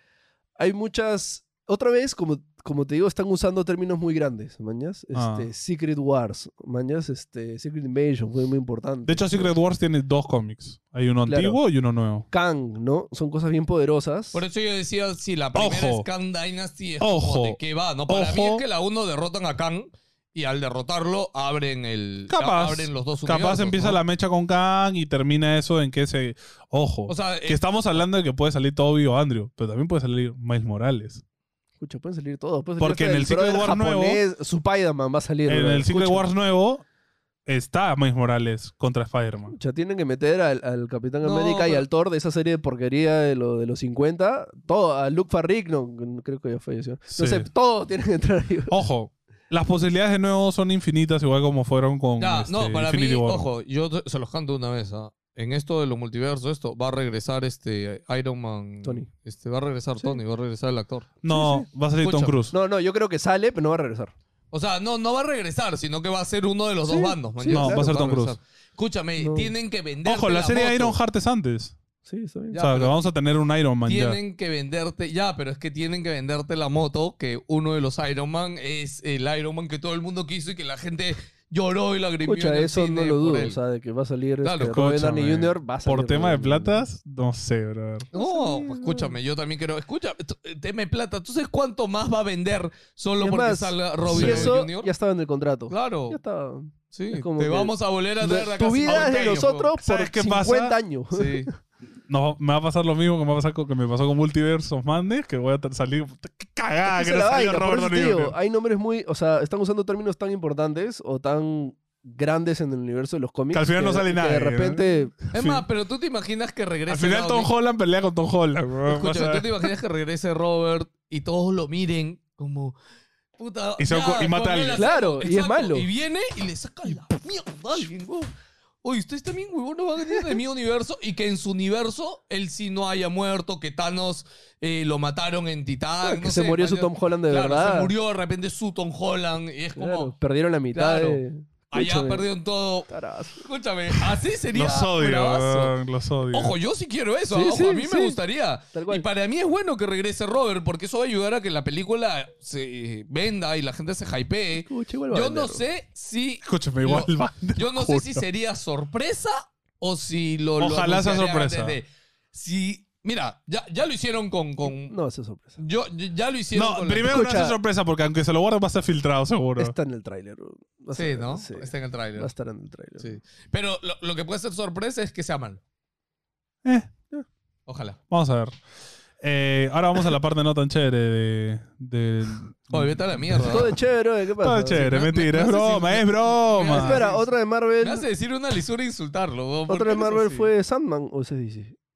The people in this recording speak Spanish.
hay muchas... Otra vez, como, como te digo, están usando términos muy grandes, mañas. Este, Ah. Secret Wars, mañas, este, Secret Invasion fue muy importante. De hecho, Secret Wars tiene dos cómics. Hay uno Claro. antiguo y uno nuevo. Kang, ¿no? Son cosas bien poderosas. e Por eso yo decía, si la primera Ojo. es Kang Dynasty, es Ojo. como de qué va. No, para mí Ojo. es que la 1 derrotan a Kang y al derrotarlo abren el Capaz. abren los dos Capaz universos, empieza ¿no? la mecha con Kang y termina eso en que se. Ojo. O sea, que eh, estamos hablando de que puede salir Toby o Andrew, pero también puede salir Miles Morales. Escucha, pueden salir todos. puede salir Porque hasta en el Secret brother War nuevo- japonés, Spider-Man va a salir. en bro. el Secret Escucha. Wars nuevo está Miles Morales contra Spider-Man. Ya tienen que meter al, al Capitán No, América y pero- al Thor de esa serie de porquería de, lo, de los 50. Todo, a Luke Farrick, no, creo que ya falleció. Sí. No sé, todo tiene que entrar ahí. Ojo. Las posibilidades de nuevo son infinitas, igual como fueron con ya, este, no, para Infinity mí, War. ojo, yo te- se los canto una vez. ¿ah? En esto de los multiversos, esto va a regresar este Iron Man. Tony. Este, va a regresar Sí. Tony, va a regresar el actor. No, va a salir Tom Escucha. Cruise. No, no, yo creo que sale, pero no va a regresar. O sea, no, no va a regresar, sino que va a ser uno de los Sí, dos bandos. man. sí, Ya, No, va a ser Tom regresar. Cruise. Escúchame, No. tienen que vender. Ojo, la, serie de Iron Heart es antes. Sí, está bien. Ya, o sea, pero vamos a tener un Iron Man ya. Tienen que venderte, ya, pero es que tienen que venderte la moto, que uno de los Iron Man es el Iron Man que todo el mundo quiso y que la gente lloró y lagrimió. Escucha, en el eso cine no lo por dudo. él. O sea, de que va a salir Claro, este, Robert Downey escúchame. Jr. va a salir. Por tema de Robert Downey platas, no sé, brother. no, pues, escúchame, yo también quiero. Escucha, tú- deme plata. ¿Tú sabes cuánto más va a vender solo Y es porque más, salga Jr. Robin Y Sí. eso Jr.? ya estaba en el contrato. Claro, Ya estaba. sí. es como Te que- vamos a volver a traer acá. Tu vida es de nosotros por ¿Sabes qué 50 pasa? años. Sí. no, me va a pasar lo mismo que me, va a pasar con- que me pasó con Multiverse of Madness, que voy a ter- salir. puta, ¡Qué cagada! Esa Ah, Que es no la salió vaina, por Robert eso te Downey digo, Jr. hay nombres muy, o sea, están usando términos tan importantes o tan grandes en el universo de los cómics. Que al final no sale Que de nadie, ¿no? repente, Es Sí. más, pero tú te imaginas que regrese. Al final Tom Downey- Holland pelea con Tom Holland. weón, vas a Escúchame, ver. tú te imaginas que regrese Robert y todos lo miren como. Puta. Y se ocu- y mata a alguien. la- claro, y es Exacto, malo. Y viene y le saca la mierda a alguien, weón. Oye, ustedes también, huevón, no van a venir de mi universo y que en su universo él sí no haya muerto, que Thanos eh, lo mataron en Titán. Ah, que ah, no se sé, murió su mañana- Tom Holland de Claro, verdad. Se murió de repente su Tom Holland y es Claro, como. perdieron la mitad. Claro. de- Allá escúchame. perdieron todo. Carazo. Escúchame, así sería. Los odio, bravazo. weón, los odio. Ojo, yo sí quiero eso. Sí, ojo, sí, a mí sí. me gustaría. Tal cual. Y para mí es bueno que regrese Robert, porque eso va a ayudar a que la película se eh, venda y la gente se hypee. Pucha, igual va a Yo vender. no sé si. Escúchame, igual Lo- va- Yo no sé si juro. sería sorpresa o si lo. lo Ojalá sea anunciarían sorpresa. antes de- si. Mira, ya, ya lo hicieron con. con No, esa es sorpresa. Yo, ya lo hicieron No, con. la- Este primero Escucha. no es sorpresa, porque aunque se lo guarden va a estar filtrado, seguro. Está en el tráiler. Va a Sí, ser- ¿no? sí, Está en el Va a tráiler. estar en el tráiler. Sí. Pero lo, lo que puede ser sorpresa es que sea malo. Eh, Ojalá. vamos a ver. Eh, ahora vamos a la parte no tan chévere de. de- Oye, vete a la mierda. Todo es chévere, oye, ¿qué pasa? Todo chévere, me- me mentira, es hace broma, sin- es broma. me- Espera, otra de Marvel. Me hace decir una lisura e insultarlo. weón. ¿Por Eh, Otra de qué eres Marvel así? fue Sandman, o ese dice.